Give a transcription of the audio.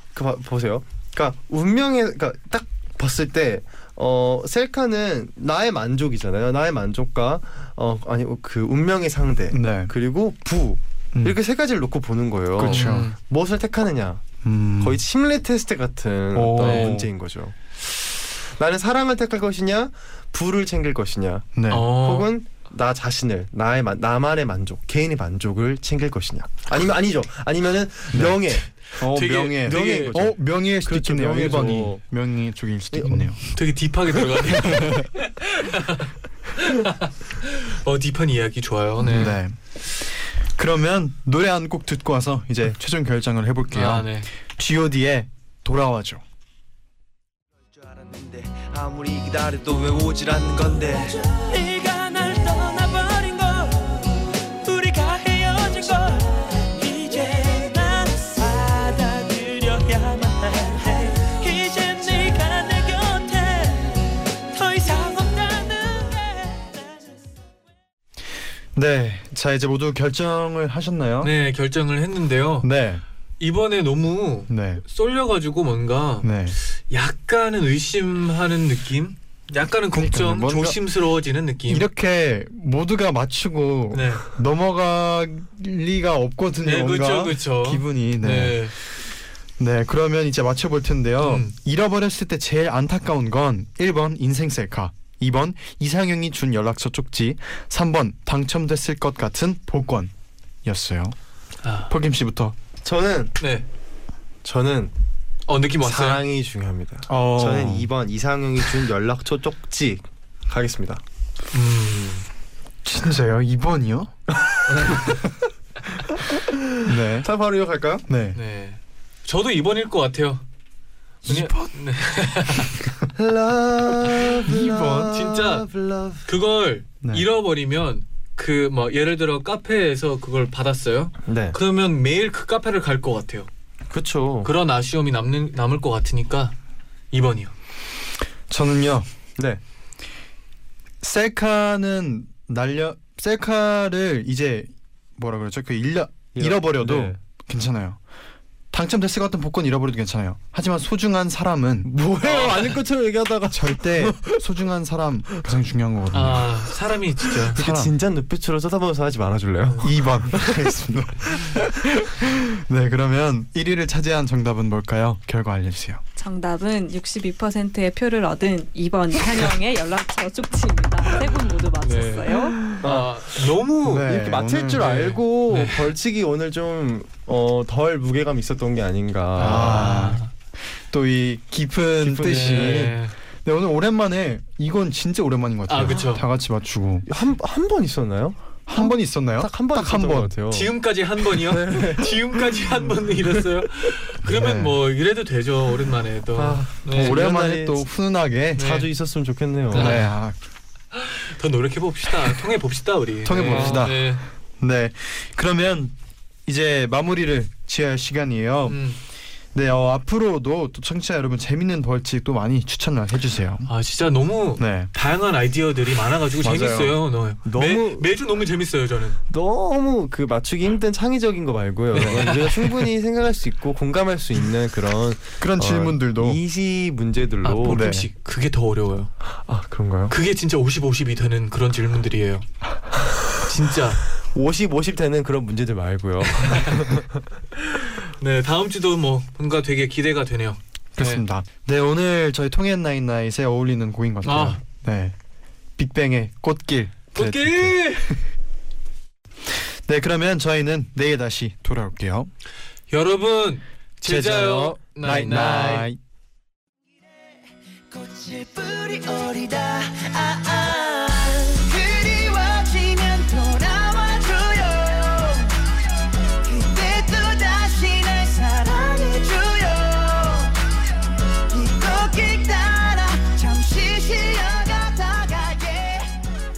그 봐, 보세요. 그러니까 운명의 그러니까 딱 봤을 때 어, 셀카는 나의 만족이잖아요. 나의 만족과 어 아니 그 운명의 상대 네. 그리고 부 음. 이렇게 세 가지를 놓고 보는 거예요. 그렇죠. 음. 무엇을 택하느냐 음. 거의 심리 테스트 같은 오. 어떤 문제인 거죠. 나는 사랑을 택할 것이냐 부를 챙길 것이냐 네. 어. 혹은 나 자신을 나의 만- 나만의 만족 개인의 만족을 챙길 것이냐 아니면 아니죠 아니면은 명예 어, 되게- 명예. 되게- 어, 명예일 수도 그렇죠, 있겠네요. 명예죠. 1번이. 명예 쪽일 수도 어. 있네요. 되게 딥하게 들어가네요. 어 딥한 이야기 좋아요. 네. 네. 그러면 노래 한 곡 듣고 와서 이제 최종 결정을 해볼게요. 아 네. G.O.D의 돌아와줘. 줄 알았는데 아무리 기다려도 왜 오질 않는 건데 네가 날 떠나버린 거 우리가 헤어진 거 이제 난 받아들여야만 해 이제 네가 내 곁에 더 이상 없다는 게 네, 자 이제 모두 결정을 하셨나요? 네 결정을 했는데요. 네, 이번에 너무 네, 쏠려가지고 뭔가 네. 약간은 의심하는 느낌, 약간은 그러니까요. 걱정, 뭔가 조심스러워지는 느낌. 이렇게 모두가 맞추고 네, 넘어갈 리가 없거든요. 네 뭔가 그렇죠, 그렇죠. 기분이 네. 네. 네, 그러면 이제 맞춰볼 텐데요. 음. 잃어버렸을 때 제일 안타까운 건 1번 인생 셀카, 2번 이상형이 준 연락처 쪽지, 3번 당첨됐을 것 같은 복권이었어요. 아, 폴김 씨부터. 저는 네. 저는 어 느낌 뭐 왔어요. 사랑이 중요합니다. 어. 저는 2번 이상형이 준 연락처 쪽지 가겠습니다. 음. 진짜요? 2번이요? 네. 자 바로 이어 갈까요? 네. 네. 저도 2번일 것 같아요. 2번? 네. Love, 이번 진짜. love, love. 그걸 네. 잃어버리면 그 뭐 예를 들어 카페에서 그걸 받았어요. 네, 그러면 매일 그 카페를 갈 것 같아요. 그렇죠. 뭐. 그런 아쉬움이 남는 남을 것 같으니까 2번이요. 음. 저는요. 네. 셀카는 날려 셀카를 이제 뭐라 그러죠? 그 일려 잃어버려도 네. 괜찮아요. 당첨됐을 것 같은 복권 잃어버려도 괜찮아요. 하지만 소중한 사람은 뭐예요? 아닐 것처럼 얘기하다가 절대 소중한 사람 가장 중요한 거거든요. 아 사람이 진짜 이렇게 사람. 진지한 눈빛으로 쳐다보면서 하지 말아줄래요? 2번 하겠습니다. 네, 그러면 1위를 차지한 정답은 뭘까요? 결과 알려주세요. 정답은 62%의 표를 얻은 2번 이상형의 연락처 쪽지입니다. 세 분 모두 맞췄어요. 아, 너무 네, 이렇게 맞힐 오늘, 줄 네. 알고 벌칙이 오늘 좀덜 무게감 있었던 게 아닌가. 아, 또 이 깊은, 깊은 뜻이. 네. 네. 오늘 오랜만에 이건 진짜 오랜만인 것 같아요. 아, 그쵸. 다 같이 맞추고 한 한 번 있었나요? 한 번 있었나요? 딱 한 번. 딱한 있었던 것 번. 같아요. 지금까지 한 번이요? 지금까지 한 번은 이랬어요. 그러면 네. 뭐 뭐 이래도 되죠 오랜만에 또. 아, 네. 오랜만에 미안하네. 또 훈훈하게 네. 자주 있었으면 좋겠네요. 네. 네. 아, 더 노력해 봅시다. 통해 봅시다 우리. 통해 봅시다. 네. 네. 그러면 이제 마무리를 지어야 할 시간이에요. 음. 네, 어, 앞으로도 또 청취자 여러분 재밌는 벌칙 또 많이 추천을 해주세요. 아 진짜 너무 네. 다양한 아이디어들이 많아가지고 맞아요. 재밌어요. 너, 너무- 매, 매주 너무 재밌어요 저는. 너무 그 맞추기 힘든 창의적인 거 말고요. 우리가 충분히 생각할 수 있고 공감할 수 있는 그런 그런 어, 질문들도 이시 문제들로 아 네. 보름씩 그게 더 어려워요. 아 그런가요? 그게 진짜 50, 50이 되는 그런 질문들이에요. 진짜. 50, 50 되는 그런 문제들 말고요. 네 다음 주도 뭐 뭔가 되게 기대가 되네요. 그렇습니다. 네, 오늘 저희 통엔 나인나잇에 어울리는 곡인 것 같아요. 아. 네, 빅뱅의 꽃길. 네, 꽃길. 네, 그러면 저희는 내일 다시 돌아올게요. 여러분 제자요 나잇나잇. 꽃이 뿌리 오리다 아아 그